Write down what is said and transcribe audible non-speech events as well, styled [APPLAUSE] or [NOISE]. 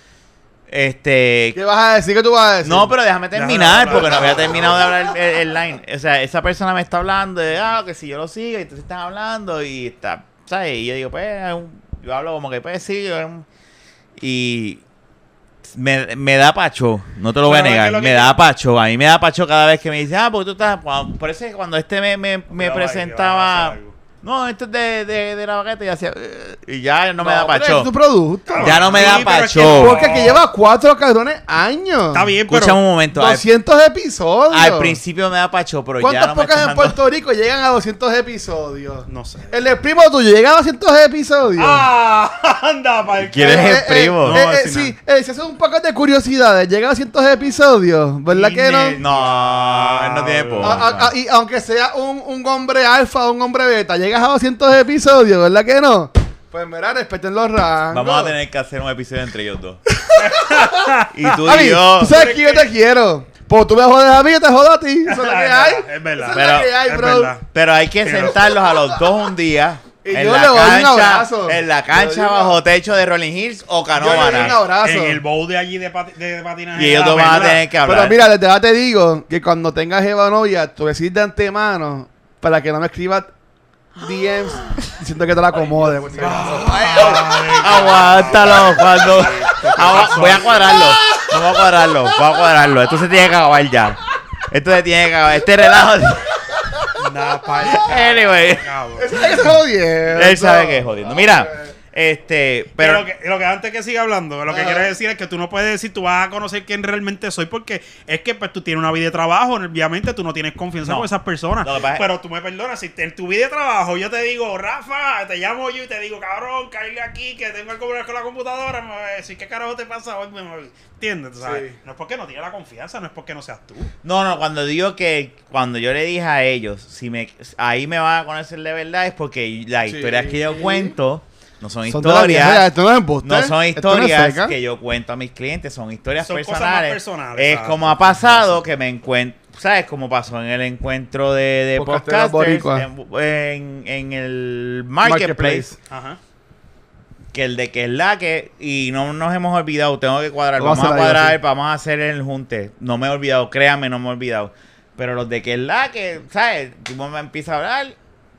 Este, ¿Qué vas a decir? ¿Qué tú vas a decir? No, pero déjame Déjame terminar, hablar. porque no había terminado de hablar el, el line. O sea, esa persona me está hablando de, ah, que si yo lo sigo, y entonces están hablando, y está, ¿sabes? Y yo digo, pues, es un- yo hablo como que, pues, sí, es un- y me, me da pacho, no te lo voy a Pero es que negar, lo que me te- da pacho, a mí me da pacho cada vez que me dice, ah, porque tú estás, cuando- por eso es que cuando este me, me, me Cuidado ahí, que vas a presentaba, hacer algo. no, esto es de, de, de la baqueta, y hacía, "Eh", y ya no me da pero pacho. Es tu producto. Ya no me da Sí, pero es que pacho. no. Porque aquí lleva cuatro cabrones años. Está bien, pero. Escuchame un momento, al, 200 episodios. al principio me da pacho, pero ya no ¿Cuántas me pocas está en dando- Puerto Rico llegan a 200 episodios? No sé. El de primo tuyo llega a 200 episodios. ¡Ah! [LAUGHS] Anda, para el ¿Quieres carajo. el primo? eh, No, eh, ese sí, eh, si haces un poco de curiosidades, llega a 200 episodios, ¿verdad que no? Nene. No, él no tiene por. A- a- a- y aunque sea un, un hombre alfa o un hombre beta, llegas a 200 episodios, ¿verdad que no? Pues mira, respeten los rangos. Vamos a tener que hacer un episodio entre ellos [LAUGHS] dos. y tú Javi, y yo. tú sabes que yo te quiero. Pues tú me jodes a mí, yo te jodo a ti. Eso es lo que Es hay. verdad, es verdad. Eso es lo que Pero- hay, es bro. verdad. Pero hay que sentarlos a los dos un día. [LAUGHS] Y en yo la le doy un cancha, abrazo. En la Yo le cancha doy un- bajo techo de Rolling Hills o Yo le doy un Canóvana. abrazo. En el bowl de allí de, pati- de patinaje. Y ellos Ah, dos van a ¿verdad? tener que hablar. Pero mira, desde ahora te digo que cuando tengas Eva novia, tú decís de antemano para que no me escribas DMs diciendo que te la acomode. por si acaso. Aguántalo, cuando. Agua- Voy a cuadrarlo. Vamos a cuadrarlo. Vamos a cuadrarlo. Esto se tiene que acabar ya. Esto se tiene que acabar. Este relajo. [LAUGHS] Anda, pa'l carajo, Anyway. cabrón. Él sabe que es jodiendo. Él sabe que es jodiendo. Mira, este. Pero Pero. lo que, lo que antes que siga hablando, lo que Ajá. quiero decir es que tú no puedes decir, tú vas a conocer quién realmente soy, porque es que pues, tú tienes una vida de trabajo, obviamente tú no tienes confianza No. con esas personas. Lo que pasa es- Pero tú me perdonas, si te- en tu vida de trabajo yo te digo, Rafa, te llamo yo y te digo, cabrón, cállate aquí, que tengo que hablar con la computadora, me vas a decir, ¿qué carajo te pasa hoy? Me- me- ¿Entiendes? Tú sabes, Sí. No es porque no tienes la confianza, no es porque no seas tú. No, no, cuando digo que cuando yo le dije a ellos, si me ahí me van a conocer de verdad es porque las Sí. historias que yo cuento no son, Son de la vida, historias. esto no es embuste. No son Esto no es historias seca. que yo cuento a mis clientes, son historias Son cosas más personales. personales, Es ¿sabes? como ha pasado que me encuentro, ¿sabes? Como pasó en el encuentro de, de Podcasteros podcasters en, boricuas. en- en el marketplace, Marketplace. Ajá. que el de que es la que y no nos hemos olvidado, tengo que cuadrar, Vamos vamos, a a hacer algo cuadrar, así. vamos a hacer el junte. No me he olvidado, créame, no me he olvidado. Pero los de que es la que, ¿sabes? Tú me empieza a hablar